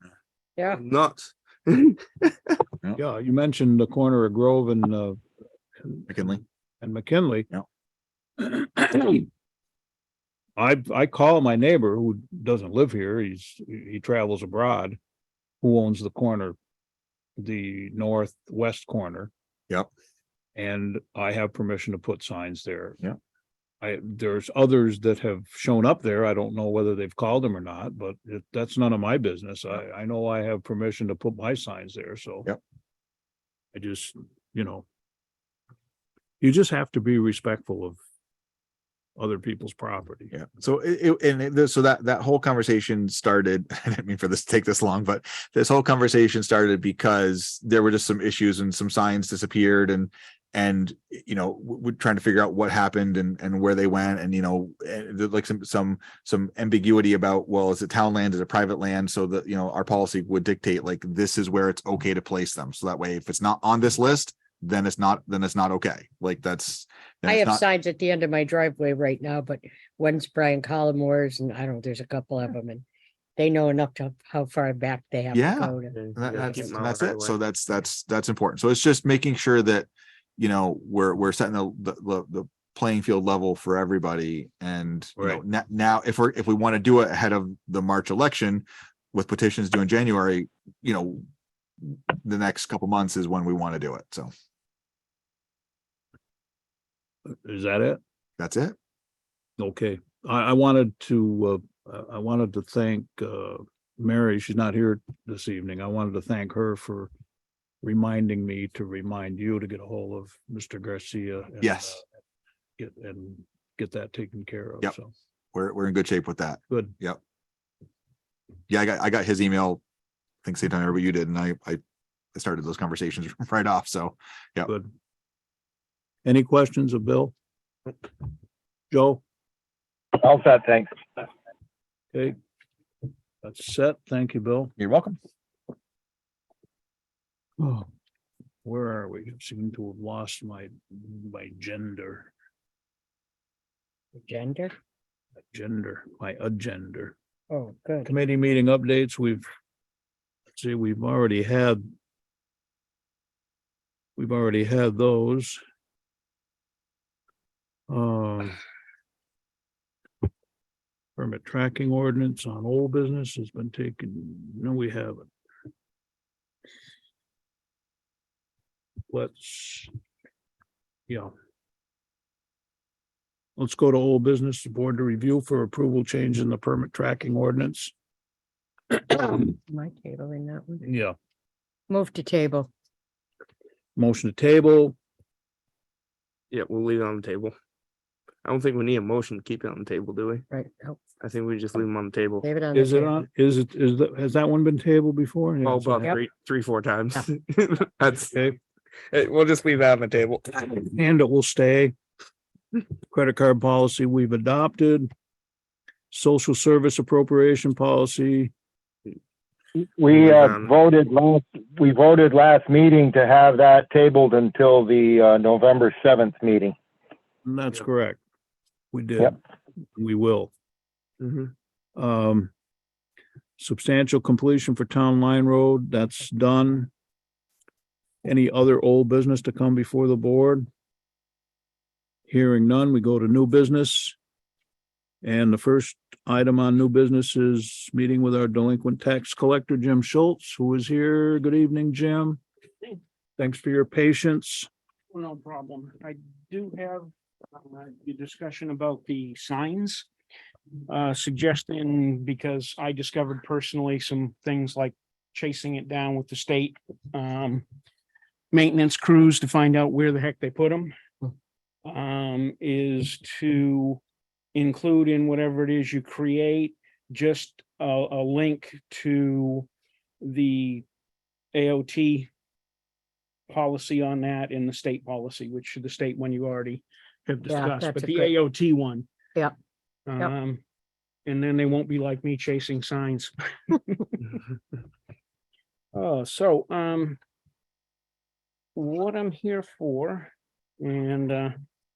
Yeah. Nuts. Yeah, you mentioned the corner of Grove and, uh, McKinley. and McKinley. Yeah. I, I call my neighbor who doesn't live here, he's, he travels abroad, who owns the corner, the northwest corner. Yep. And I have permission to put signs there. Yeah. I, there's others that have shown up there. I don't know whether they've called them or not, but it- that's none of my business. I, I know I have permission to put my signs there, so. Yep. I just, you know, you just have to be respectful of other people's property. Yeah. So it, it- and it, this- so that that whole conversation started. I didn't mean for this to take this long, but this whole conversation started because there were just some issues and some signs disappeared and and you know w- we're trying to figure out what happened and and where they went and you know and there- like some some some ambiguity about well is it town land is it private land so that you know our policy would dictate like this is where it's okay to place them so that way if it's not on this list then it's not then it's not okay like that's then I it's have not- signs at the end of my driveway right now, but one's Brian Collmore's and I don't, know, there's a couple of them and they know enough to how far back they have to Yeah. go. to- And And that- Yeah, that's, keep and that's it. So that's, that's, that's important. So it's just making sure that, you know, we're, we're setting the, the, the- the playing field level for everybody. And you know, Right. na- now, if we're, if we want to do it ahead of the March election with petitions due in January, you know, the next couple months is when we want to do it. So Is that it? that's it. Okay. I, I wanted to, uh, I- I wanted to thank, uh, Mary, she's not here this evening. I wanted to thank her for reminding me to remind you to get a hold of Mr. Garcia. and, Yes. uh, Get, and get that taken care of. Yep. So, We're, we're in good shape with that. good. Yeah, I got, I got his email. I think same time everybody you did. And I, I I started those conversations right off. So Good. Any questions of Bill? Joe? All set, thanks. Okay. That's set. Thank you, Bill. you're welcome. Oh, where are we? Seem to have lost my, my gender, Gender? gender, my agenda. Oh, good. Committee meeting updates, we've, let's see, we've already had we've already had those. Um, permit tracking ordinance on old business has been taken, no, we haven't. Let's, yeah. Let's go to old business, the board to review for approval change in the permit tracking ordinance. My table in that Mm. one. Yeah, Move to table. motion to table, Yeah, we'll leave it on the table. I don't think we need a motion to keep it on the table, do we? Right. Oh, I think we just leave them on the table. David on. the is it table. on, is it, is, that- has that one been tabled before? Yeah, Oh, it's on- about three, three, four times. That's, Okay, eh, we'll just leave that on the table. and it will stay. Credit card policy we've adopted. Social service appropriation policy, We uh, Um, voted last, we voted last meeting to have that tabled until the uh, November 7th meeting. and that's Yep. correct. We did, Yep. we will. Mhm. Um, substantial completion for Town Line Road, that's done. Any other old business to come before the board? Hearing none, we go to new business. And the first item on new business is meeting with our delinquent tax collector, Jim Schultz, who is here. Good evening, Jim. Thanks for your patience. Well, No problem. I do have uh, the discussion about the signs. Uh, suggesting, because I discovered personally some things like chasing it down with the state. um, Maintenance crews to find out where the heck they put them. Um, is to include in whatever it is you create, just a, a link to the AOT policy on that in the state policy, which the state one you already have Yeah, discussed, that's but a the good- AOT one. Yep, yep. Um, and then they won't be like me chasing signs. Uh, so, um, what I'm here for, and, uh,